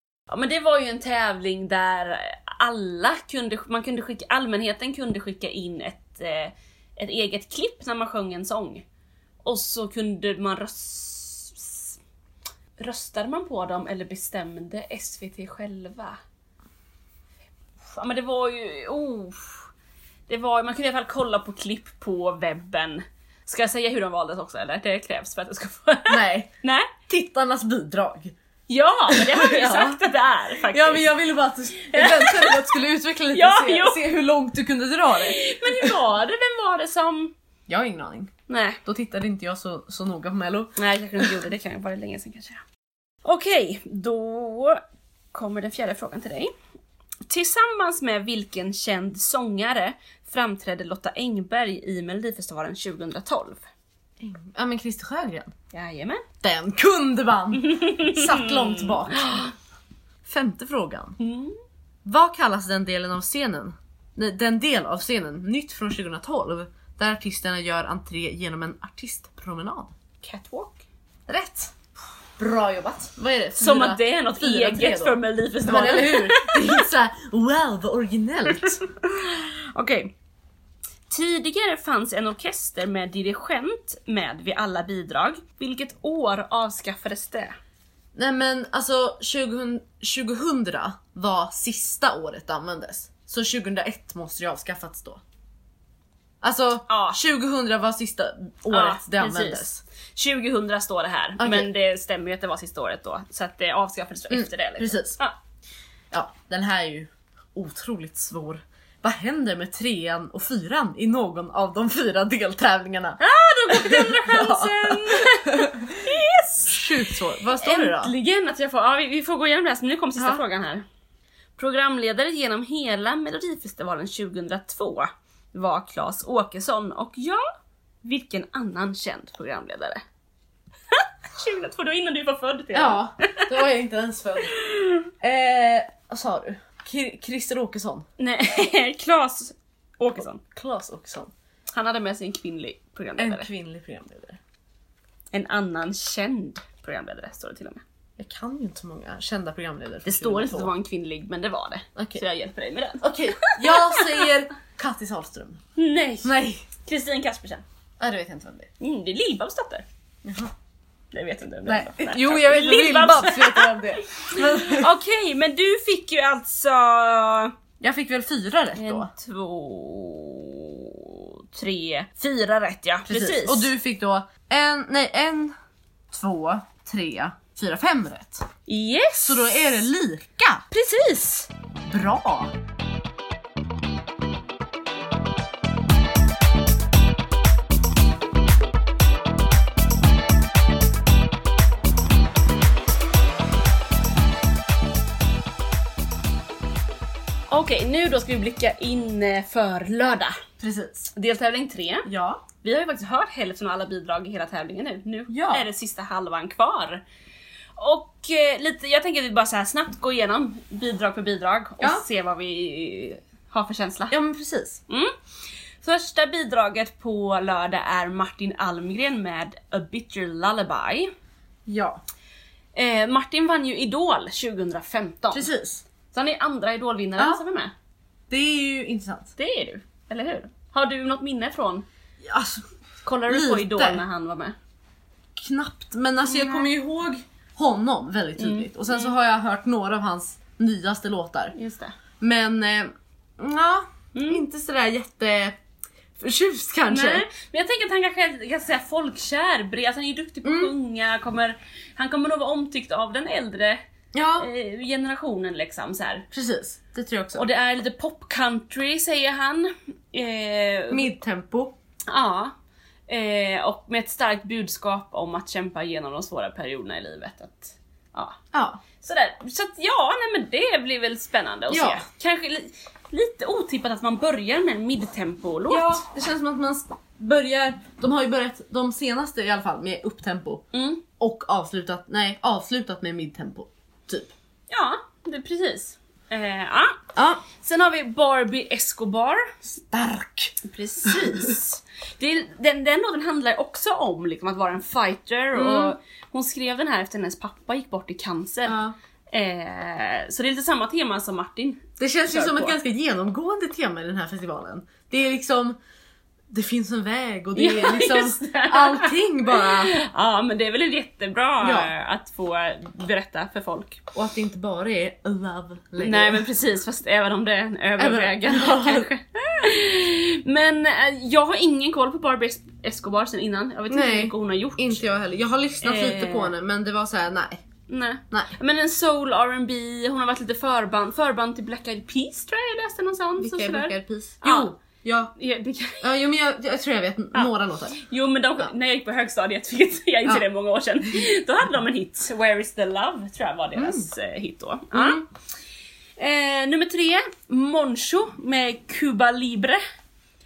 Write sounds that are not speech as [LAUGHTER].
Ja men det var ju en tävling där alla kunde, man kunde skicka, allmänheten kunde skicka in ett, eh, ett eget klipp när man sjöng en sång. Och så kunde man röst... Röstade man på dem eller bestämde SVT själva? Ja men det var ju... Oh, det var, man kunde i alla fall kolla på klipp på webben. Ska jag säga hur de valdes också eller? Det krävs för att jag ska få... Nej, [LAUGHS] Nej? [LAUGHS] tittarnas bidrag. Ja, men det har vi ju [LAUGHS] Ja. sagt att det är faktiskt. Ja men jag ville bara att du, jag väntade på att du skulle utveckla lite Ja, och se, jo. se hur långt du kunde dra det. Men hur var det? Vem var det som... Jag har ingen aning. Nej, Då tittade inte jag så, så noga på mello. nej jag kanske inte gjorde det. Det kan vara länge sedan kanske. Okej, då kommer den fjärde frågan till dig. Tillsammans med vilken känd sångare framträdde Lotta Engberg i Melodifestivalen 2012? Ja men Christer Sjögren. Jajamän. Den kunde man! Satt långt bak. Femte frågan. Mm. Vad kallas den delen av scenen? Nej, Den del av scenen, nytt från 2012, där artisterna gör entré genom en artistpromenad. Catwalk. Rätt! Bra jobbat! Vad är det? Som Fyra- att det är något fyra, tre eget då. för Men Melodifestivalen. eller hur? Det är såhär, wow vad originellt! Okej. Tidigare fanns en orkester med dirigent med vid alla bidrag. Vilket år avskaffades det? Nej men alltså 2000, 2000 var sista året det användes. Så 2001 måste det ha avskaffats då. Alltså Ja. 2000 var sista året det användes. precis. 2000 står det här, Okej. Mm, men det stämmer ju att det var sista året då. Så att det avskaffades efter det. Liksom. precis. Ja. Ja, den här är ju otroligt svår. Vad händer med trean och fyran i någon av de fyra deltävlingarna? [LAUGHS] Ah, då går vi till andra chansen! Sjukt så. Vad står det då? Äntligen att jag får, ja, vi, vi får gå igenom det här, så nu kom sista Ja. frågan här. Programledare genom hela Melodifestivalen 2002 var Claes Åkesson och ja, vilken annan känd programledare? [LAUGHS] 2002, det var innan du var född till Ja, då var jag inte ens född. Eh, vad sa du? Kri- Christer Åkesson? Nej, [LAUGHS] Claes Åkesson. Claes Åkesson? Han hade med sig en kvinnlig En programledare. kvinnlig programledare. En annan känd programledare står det till och med. Jag kan ju inte så många kända programledare. Det från står inte att det 2002. var en kvinnlig, men det var det. Okej. Så jag hjälper dig med den. Okej, jag säger Kattis Ahlström. Nej! Nej! Kristin Kaspersen. Nej, det vet jag inte vem det är. Mm, det är Lill-Babs dotter. Jaha. Det vet inte. om det Nej. är så. Nej. Jo, jag vet Lill-Babs. Lill-Babs vet jag vem det är. Men- Okej, men du fick ju alltså... Jag fick väl fyra rätt En, då? två, tre, fyra rätt ja. Precis. Och du fick då en, nej en, två, tre, fyra, fem rätt. Yes! Så då är det lika Precis! bra. Okej, nu då ska vi blicka in eh, för lördag. Precis. Deltävling 3. Ja. Vi har ju faktiskt hört hälften av alla bidrag i hela tävlingen nu. Nu Ja. är det sista halvan kvar. Och eh, lite, jag tänker att vi bara så här snabbt går igenom bidrag för bidrag och Ja. se vad vi eh, har för känsla. Ja men precis. Mm. Första bidraget på lördag är Martin Almgren med A Bitter Lullaby. Ja. Eh, Martin vann ju Idol 2015. Precis. Så han är andra Idolvinnaren Ja. som är med. Det är ju intressant. Det är du, eller hur? Har du något minne från? Alltså Kollade du på Lite. Idol när han var med? knappt men alltså jag kommer ju ihåg honom väldigt Mm. tydligt. Och sen så har jag hört några av hans nyaste låtar. Just det. Men eh, ja, inte sådär jätte förtjust kanske. Mm. Nej, men jag tänker att han kanske kan säga folkkär, bred- alltså han är ju duktig på att Mm. sjunga, kommer, han kommer nog vara omtyckt av den äldre Ja, eh, generationen liksom så här. precis. Det tror jag också. Och det är lite popcountry säger han. Eh, Midtempo. ja. Eh, och med ett starkt budskap om att kämpa igenom de svåra perioderna i livet. Att, ja. Ja. Sådär. Så att ja, nej men det blir väl spännande att Ja. se. Kanske li- lite otippat att man börjar med en midtempo-låt. ja, det känns som att man s- börjar, de har ju börjat, de senaste i alla fall, med upptempo. Mm. Och avslutat, nej avslutat med midtempo. Typ. Ja, det, precis. Eh, ja. Ja. Sen har vi Barbie Escobar. Stark! Precis. [LAUGHS] Det är, den, den låten handlar ju också om liksom, att vara en fighter och hon skrev den här efter hennes pappa gick bort i cancer. Mm. Ja. Eh, så det är lite samma tema som Martin. Det känns ju Kör som på. ett ganska genomgående tema i den här festivalen. Det är liksom, det finns en väg och det Ja, [LAUGHS] är liksom just det. allting bara. [LAUGHS] Ja men det är väl jättebra Ja. eh, att få berätta för folk. Och att det inte bara är love längre. Nej men precis, fast även om det är en övervägande [LAUGHS] Ja. kanske. Men eh, jag har ingen koll på Barbie Es- Escobar sen innan. Jag vet inte hur Nej. mycket hon har gjort. Inte jag heller. Jag har lyssnat lite Eh. på henne men det var så här: nej. Nej. nej. Men en soul R&B, hon har varit lite förband, förband till Black Eyed Peas tror jag jag läste någonstans. och Vilka är sådär. Blackar Peas? Ja. Jo! Ja. Ja, det kan- Ja, jo men jag, jag tror jag vet n- några låtar. Jo men de, när jag gick på högstadiet, vilket jag inte Ja. det många år sedan, då hade de en hit, Where is the love, tror jag var Mm. deras eh, hit då. Ja. Eh, nummer tre, Moncho med Cuba Libre.